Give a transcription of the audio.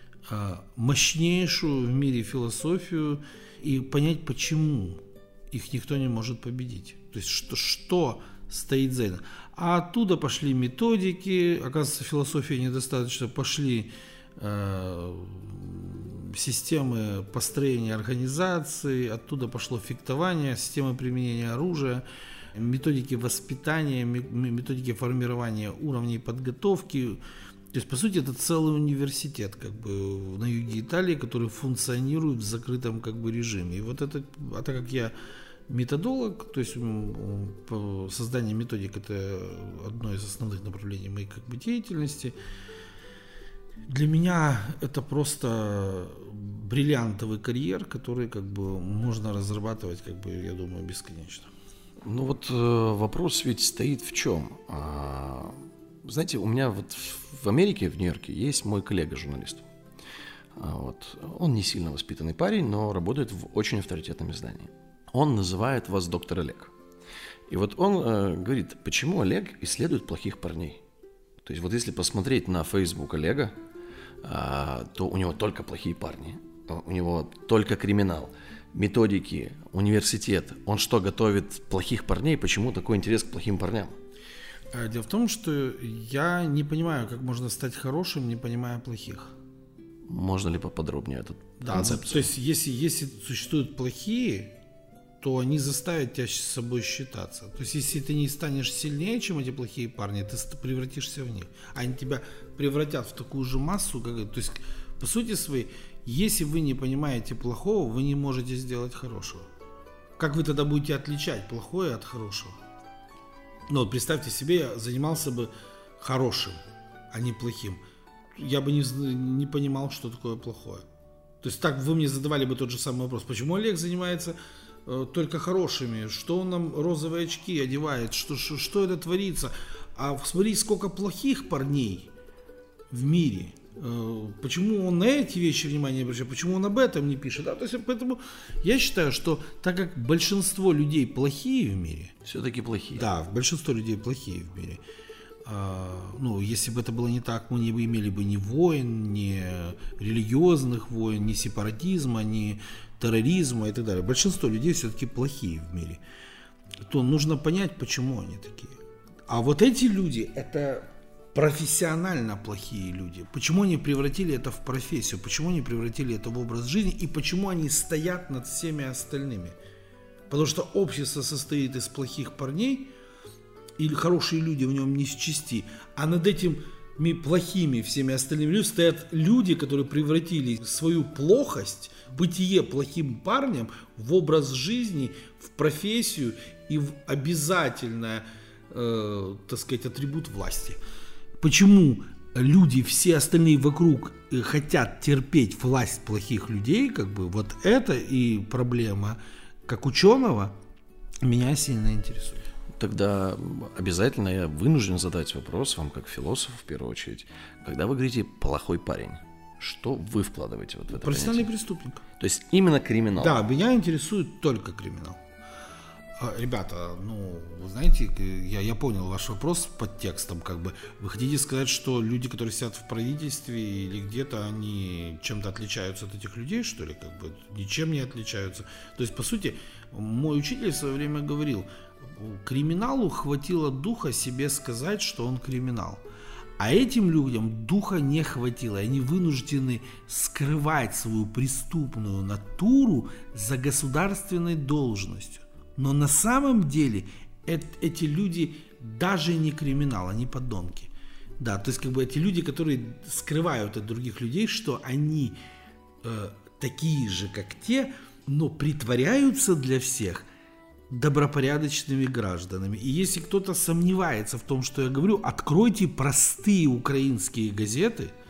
э, мощнейшую в мире философию и понять, почему их никто не может победить. То есть, что, что стоит за этим. А оттуда пошли методики, оказывается, философия недостаточно, пошли э, системы построения организации, оттуда пошло фехтование, системы применения оружия, методики воспитания, методики формирования уровней подготовки. То есть, по сути, это целый университет как бы, на юге Италии, который функционирует в закрытом как бы, режиме. И вот это, а так как я методолог, то есть создание методик это одно из основных направлений моей как бы деятельности. Для меня это просто бриллиантовый карьер, который как бы можно разрабатывать, как бы, я думаю, бесконечно. Ну вот э, вопрос ведь стоит в чем? А, знаете, у меня вот в Америке, в Нью-Йорке, есть мой коллега-журналист. А, вот. Он не сильно воспитанный парень, но работает в очень авторитетном издании он называет вас доктор Олег. И вот он э, говорит, почему Олег исследует плохих парней. То есть вот если посмотреть на Facebook Олега, э, то у него только плохие парни, э, у него только криминал, методики, университет. Он что, готовит плохих парней? Почему такой интерес к плохим парням? Э, дело в том, что я не понимаю, как можно стать хорошим, не понимая плохих. Можно ли поподробнее этот да, концепцию? То есть, если, если существуют плохие, то они заставят тебя с собой считаться. То есть, если ты не станешь сильнее, чем эти плохие парни, ты превратишься в них. Они тебя превратят в такую же массу, как... То есть, по сути своей, если вы не понимаете плохого, вы не можете сделать хорошего. Как вы тогда будете отличать плохое от хорошего? Ну, вот представьте себе, я занимался бы хорошим, а не плохим. Я бы не, не понимал, что такое плохое. То есть так вы мне задавали бы тот же самый вопрос. Почему Олег занимается Э, только хорошими, что он нам розовые очки одевает, что, что, что это творится. А смотри, сколько плохих парней в мире. Э, почему он на эти вещи внимание обращает, почему он об этом не пишет. Да? То есть, поэтому я считаю, что так как большинство людей плохие в мире. Все-таки плохие. Да, большинство людей плохие в мире. А, ну, если бы это было не так, мы не имели бы ни войн, ни религиозных войн, ни сепаратизма, ни терроризма и так далее. Большинство людей все-таки плохие в мире. То нужно понять, почему они такие. А вот эти люди, это профессионально плохие люди. Почему они превратили это в профессию? Почему они превратили это в образ жизни? И почему они стоят над всеми остальными? Потому что общество состоит из плохих парней, или хорошие люди в нем не счасти, а над этим плохими всеми остальными людьми стоят люди, которые превратили свою плохость, бытие плохим парнем в образ жизни, в профессию и в обязательное, э, так сказать, атрибут власти. Почему люди, все остальные вокруг э, хотят терпеть власть плохих людей, как бы вот это и проблема как ученого меня сильно интересует. Тогда обязательно я вынужден задать вопрос вам, как философу в первую очередь. Когда вы говорите «плохой парень», что вы вкладываете вот в это Профессиональный понятие? преступник. То есть именно криминал? Да, меня интересует только криминал. А, ребята, ну, вы знаете, я, я понял ваш вопрос под текстом, как бы. Вы хотите сказать, что люди, которые сидят в правительстве или где-то, они чем-то отличаются от этих людей, что ли, как бы? Ничем не отличаются. То есть, по сути, мой учитель в свое время говорил, криминалу хватило духа себе сказать, что он криминал. А этим людям духа не хватило, они вынуждены скрывать свою преступную натуру за государственной должностью. Но на самом деле эти люди даже не криминал, они подонки. Да, то есть как бы эти люди, которые скрывают от других людей, что они э, такие же, как те, но притворяются для всех добропорядочными гражданами. И если кто-то сомневается в том, что я говорю, откройте простые украинские газеты,